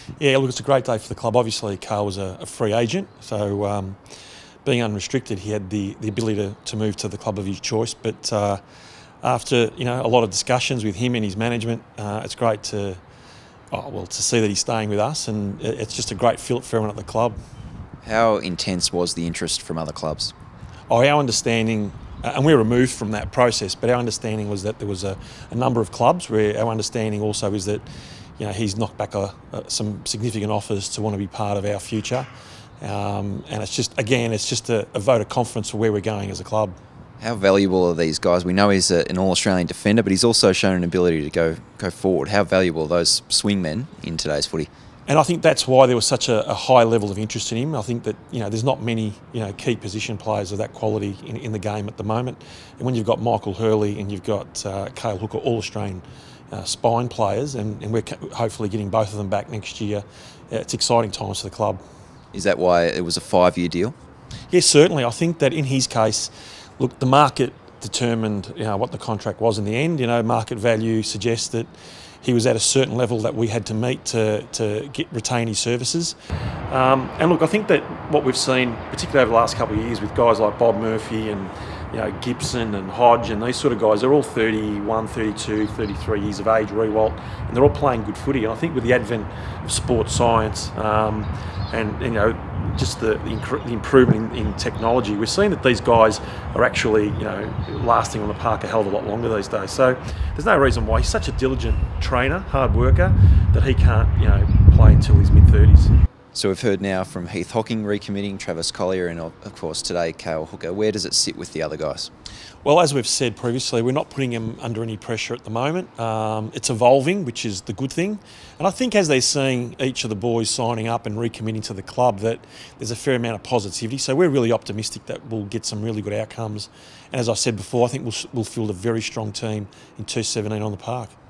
Yeah, look, it's a great day for the club. Obviously, Cale was a, a free agent, so um, being unrestricted, he had the, the ability to, to move to the club of his choice. But uh, after you know a lot of discussions with him and his management, uh, it's great to oh, well to see that he's staying with us, and it's just a great feel for everyone at the club. How intense was the interest from other clubs? Oh, our understanding uh, and we're removed from that process. But our understanding was that there was a, a number of clubs where our understanding also is that you know he's knocked back a, a, some significant offers to want to be part of our future. Um, and it's just again, it's just a, a, vote of confidence for where we're going as a club. How valuable are these guys? We know he's a, an All-Australian defender, but he's also shown an ability to go go forward. How valuable are those swingmen in today's footy? And I think that's why there was such a, a, high level of interest in him. I think that you know there's not many you know key position players of that quality in, in the game at the moment. And when you've got Michael Hurley and you've got uh, Cale Hooker, all Australian uh, spine players, and, and, we're hopefully getting both of them back next year, uh, it's exciting times for the club. Is that why it was a five-year deal? Yes, certainly. I think that in his case, look, the market determined you know what the contract was in the end. You know, market value suggests that he was at a certain level that we had to meet to, to get, retain his services. Um, and look, I think that what we've seen, particularly over the last couple of years, with guys like Bob Murphy and you know, Gibson and Hodge and these sort of guys, they're all 31, 32, 33 years of age, Riewoldt, and they're all playing good footy. And I think with the advent of sports science um, and, you know, just the, the, the improvement in, in, technology, we're seeing that these guys are actually, you know, lasting on the park a hell of a lot longer these days. So there's no reason why he's such a diligent trainer, hard worker, that he can't, you know, play until his mid 30s. So we've heard now from Heath Hocking recommitting, Travis Colyer, and of course today Cale Hooker. Where does it sit with the other guys? Well, as we've said previously, we're not putting them under any pressure at the moment. Um, it's evolving, which is the good thing. And I think as they're seeing each of the boys signing up and recommitting to the club, that there's a fair amount of positivity. So we're really optimistic that we'll get some really good outcomes. And as I said before, I think we'll, we'll field a very strong team in 217 on the park.